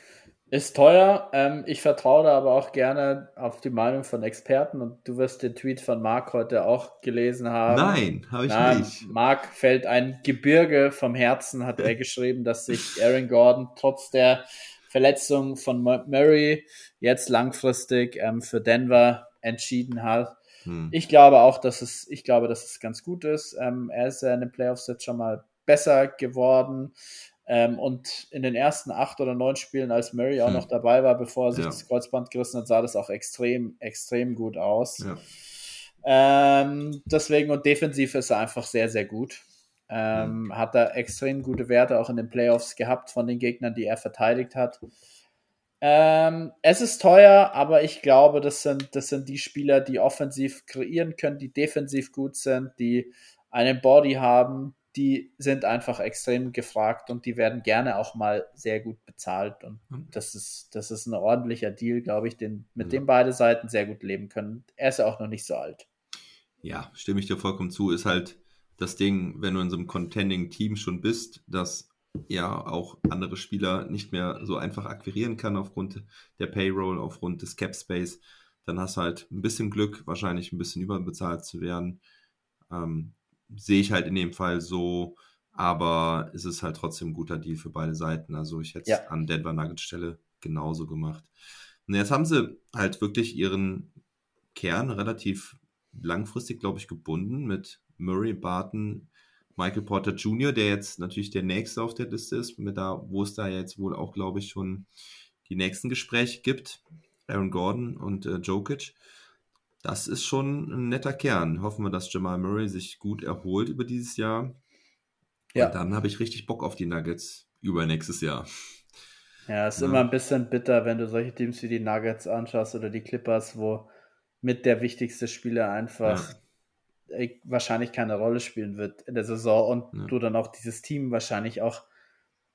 Ist teuer. Ähm, ich vertraue da aber auch gerne auf die Meinung von Experten und du wirst den Tweet von Marc heute auch gelesen haben. Nein, habe ich Na, nicht. Marc fällt ein Gebirge vom Herzen, hat er geschrieben, dass sich Aaron Gordon trotz der Verletzung von Murray jetzt langfristig ähm, für Denver entschieden hat. Hm. Ich glaube auch, dass es, ich glaube, dass es ganz gut ist. Ähm, er ist ja in den Playoffs jetzt schon mal besser geworden. Ähm, und in den ersten acht oder neun Spielen, als Murray auch hm. noch dabei war, bevor er sich ja. das Kreuzband gerissen hat, sah das auch extrem, extrem gut aus. Ja. Ähm, deswegen und defensiv ist er einfach sehr, sehr gut. Ähm, mhm. Hat er extrem gute Werte auch in den Playoffs gehabt von den Gegnern, die er verteidigt hat. Ähm, es ist teuer, aber ich glaube, das sind, das sind die Spieler, die offensiv kreieren können, die defensiv gut sind, die einen Body haben, die sind einfach extrem gefragt und die werden gerne auch mal sehr gut bezahlt. Und das ist, das ist ein ordentlicher Deal, glaube ich, den, mit ja. dem beide Seiten sehr gut leben können. Er ist ja auch noch nicht so alt. Ja, stimme ich dir vollkommen zu. Ist halt das Ding, wenn du in so einem Contending-Team schon bist, dass ja auch andere Spieler nicht mehr so einfach akquirieren kann aufgrund der Payroll, aufgrund des Cap Space, dann hast du halt ein bisschen Glück, wahrscheinlich ein bisschen überbezahlt zu werden. Ähm, sehe ich halt in dem Fall so, aber es ist halt trotzdem ein guter Deal für beide Seiten. Also ich hätte es ja. an Denver Nuggets Stelle genauso gemacht. Und jetzt haben sie halt wirklich ihren Kern relativ langfristig, glaube ich, gebunden mit Murray, Barton, Michael Porter Jr., der jetzt natürlich der nächste auf der Liste ist, mit da, wo es da jetzt wohl auch, glaube ich, schon die nächsten Gespräche gibt. Aaron Gordon und äh, Jokic das ist schon ein netter Kern. Hoffen wir, dass Jamal Murray sich gut erholt über dieses Jahr. Ja. Und dann habe ich richtig Bock auf die Nuggets über nächstes Jahr. Ja, es ist ja. immer ein bisschen bitter, wenn du solche Teams wie die Nuggets anschaust oder die Clippers, wo mit der wichtigste Spieler einfach ja. wahrscheinlich keine Rolle spielen wird in der Saison und ja. du dann auch dieses Team wahrscheinlich auch